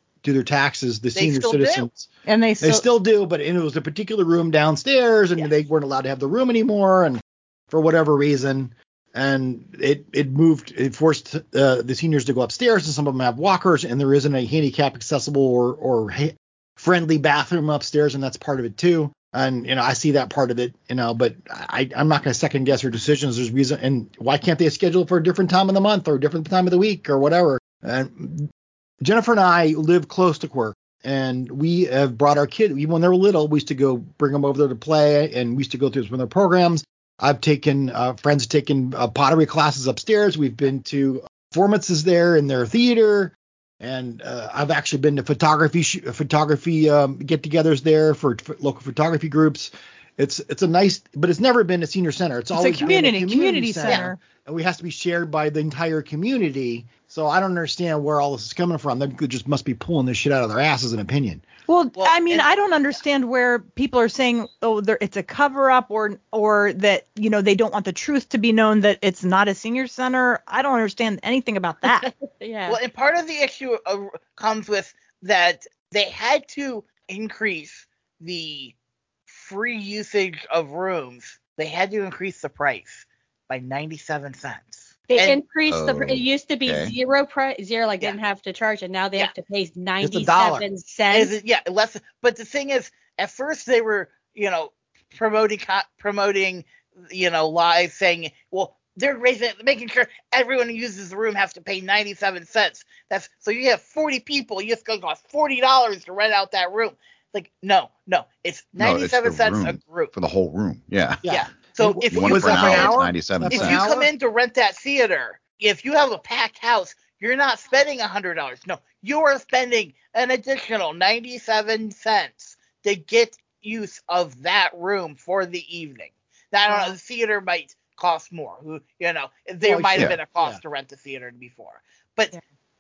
do their taxes, the They senior still do. citizens. And they still, they still do, but and it was a particular room downstairs, and Yes. they weren't allowed to have the room anymore, and for whatever reason, and it it moved, it forced uh, the seniors to go upstairs, and some of them have walkers, and there isn't a handicap accessible or or ha- friendly bathroom upstairs, and that's part of it too. And you know, I see that part of it, you know, but I I'm not going to second guess her decisions. There's reason, and why can't they schedule it for a different time of the month or a different time of the week or whatever? And Jennifer and I live close to Quirk and we have brought our kid even when they were little we used to go bring them over there to play and we used to go through some of their programs i've taken uh, friends have taken uh, pottery classes upstairs we've been to performances there in their theater and uh, i've actually been to photography sh- photography um, get-togethers there for, for local photography groups it's it's a nice but it's never been a senior center it's, it's a always been community, community center center. and we has to be shared by the entire community. So I don't understand where all this is coming from. They just must be pulling this shit out of their asses in opinion. Well, Well, I mean, and- I don't understand where people are saying, oh, there, it's a cover up, or or that you know they don't want the truth to be known that it's not a senior center. I don't understand anything about that. Yeah. Well, and part of the issue uh, comes with that they had to increase the free usage of rooms. They had to increase the price by 97 cents. They and- increased the. It used to be Okay. zero price, zero like Yeah. didn't have to charge, and now they have to pay a dollar. ninety-seven Is cents. it, yeah, less. But the thing is, at first they were, you know, promoting co- promoting, you know, lies saying, well, they're raising, making sure everyone who uses the room has to pay 97 cents. That's so you have 40 people, you just going to cost 40 dollars to rent out that room. Like, no, no, it's No, it's 97 the cents a room. group. For the whole room. Yeah. Yeah. So And if what you One was for an that for hour, an hour? it's 97 That's if an you cents. come hour? in to rent that theater, if you have a packed house, you're not spending hundred dollars. No, you are spending an additional ninety-seven cents to get use of that room for the evening. Now, I don't know. The theater might cost more. Who you know, there Well, might have yeah, been a cost yeah. to rent the theater before, but Yeah.